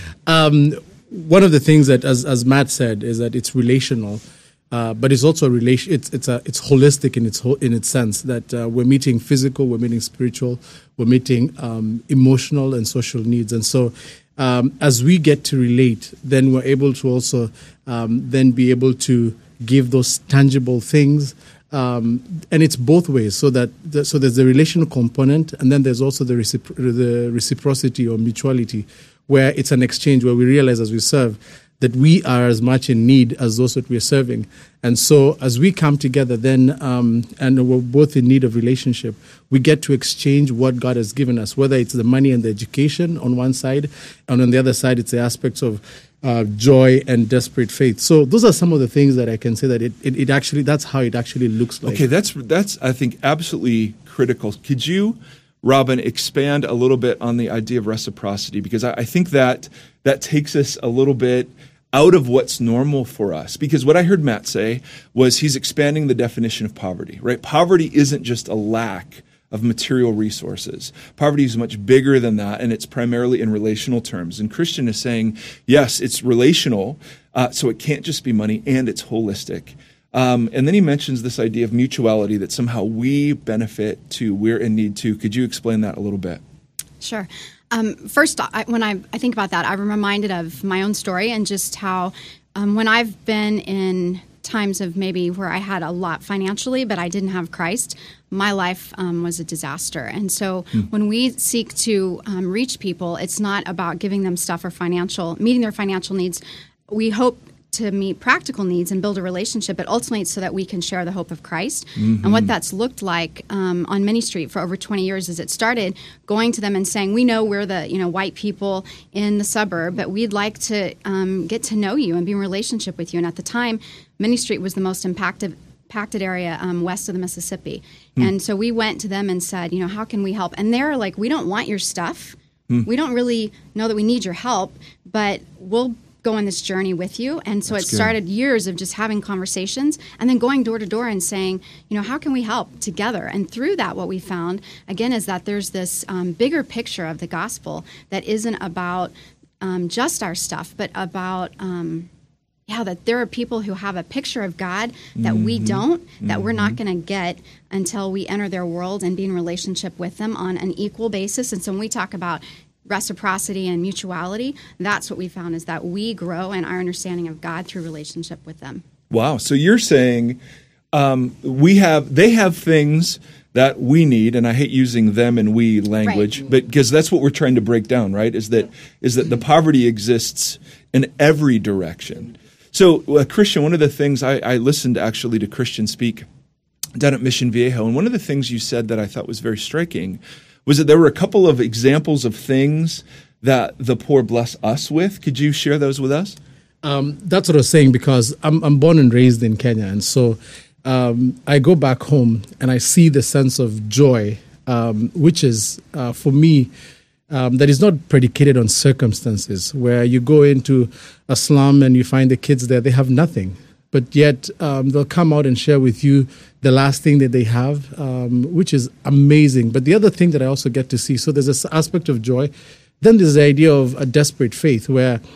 um, one of the things that, as, as Matt said, is that it's relational. Uh, but it's also a relation. It's it's a it's holistic in its whole, in its sense that uh, we're meeting physical, we're meeting spiritual, we're meeting um, emotional and social needs, and so um, as we get to relate, then we're able to also um, then be able to give those tangible things. Um, and it's both ways, so that the, so there's the relational component, and then there's also the, recipro- the reciprocity or mutuality, where it's an exchange where we realize as we serve that we are as much in need as those that we're serving. And so, as we come together, then, um, and we're both in need of relationship, we get to exchange what God has given us, whether it's the money and the education on one side, and on the other side, it's the aspects of uh, joy and desperate faith. So those are some of the things that I can say that it, it, it, actually that's how it actually looks like. Okay, that's that's I think absolutely critical. Could you, Robin, expand a little bit on the idea of reciprocity because I, I think that that takes us a little bit out of what's normal for us. Because what I heard Matt say was he's expanding the definition of poverty, right? Poverty isn't just a lack of material resources. Poverty is much bigger than that, and it's primarily in relational terms. And Christian is saying, yes, it's relational, uh, so it can't just be money, and it's holistic. Um, and then he mentions this idea of mutuality that somehow we benefit to, we're in need to. Could you explain that a little bit? Sure. Um, first, I, when I, I, think about that, I'm reminded of my own story and just how um, when I've been in times of maybe where I had a lot financially, but I didn't have Christ, my life um, was a disaster. And so mm. when we seek to um, reach people, it's not about giving them stuff or financial, meeting their financial needs. We hope to meet practical needs and build a relationship, but ultimately so that we can share the hope of Christ. Mm-hmm. And what that's looked like um, on Minnie Street for over 20 years is it started going to them and saying, "We know we're the you know white people in the suburb, but we'd like to um, get to know you and be in relationship with you." And at the time, Minnie Street was the most impacted impacted area um, west of the Mississippi. Hmm. And so we went to them and said, you know, how can we help? And they're like, we don't want your stuff. Hmm. We don't really know that we need your help, but we'll go on this journey with you. And so That's it started good. years of just having conversations and then going door to door and saying, you know, how can we help together? And through that, what we found, again, is that there's this um, bigger picture of the gospel that isn't about um, just our stuff, but about. Um, yeah, that there are people who have a picture of God that mm-hmm. we don't, that mm-hmm. we're not mm-hmm. going to get until we enter their world and be in relationship with them on an equal basis. And so when we talk about reciprocity and mutuality, that's what we found is that we grow in our understanding of God through relationship with them. Wow. So you're saying um, we have, they have things that we need and i hate using them and we language Right. but because that's what we're trying to break down right is that is that the poverty exists in every direction so uh, christian one of the things I, I listened actually to christian speak down at mission viejo and one of the things you said that i thought was very striking was that there were a couple of examples of things that the poor bless us with could you share those with us Um, that's what I was saying because I'm, I'm born and raised in Kenya. And so um, I go back home and I see the sense of joy, um, which is, uh, for me, um, that is not predicated on circumstances, where you go into a slum and you find the kids there, they have nothing. But yet um, they'll come out and share with you the last thing that they have, um, which is amazing. But the other thing that I also get to see so there's this aspect of joy. Then there's the idea of a desperate faith where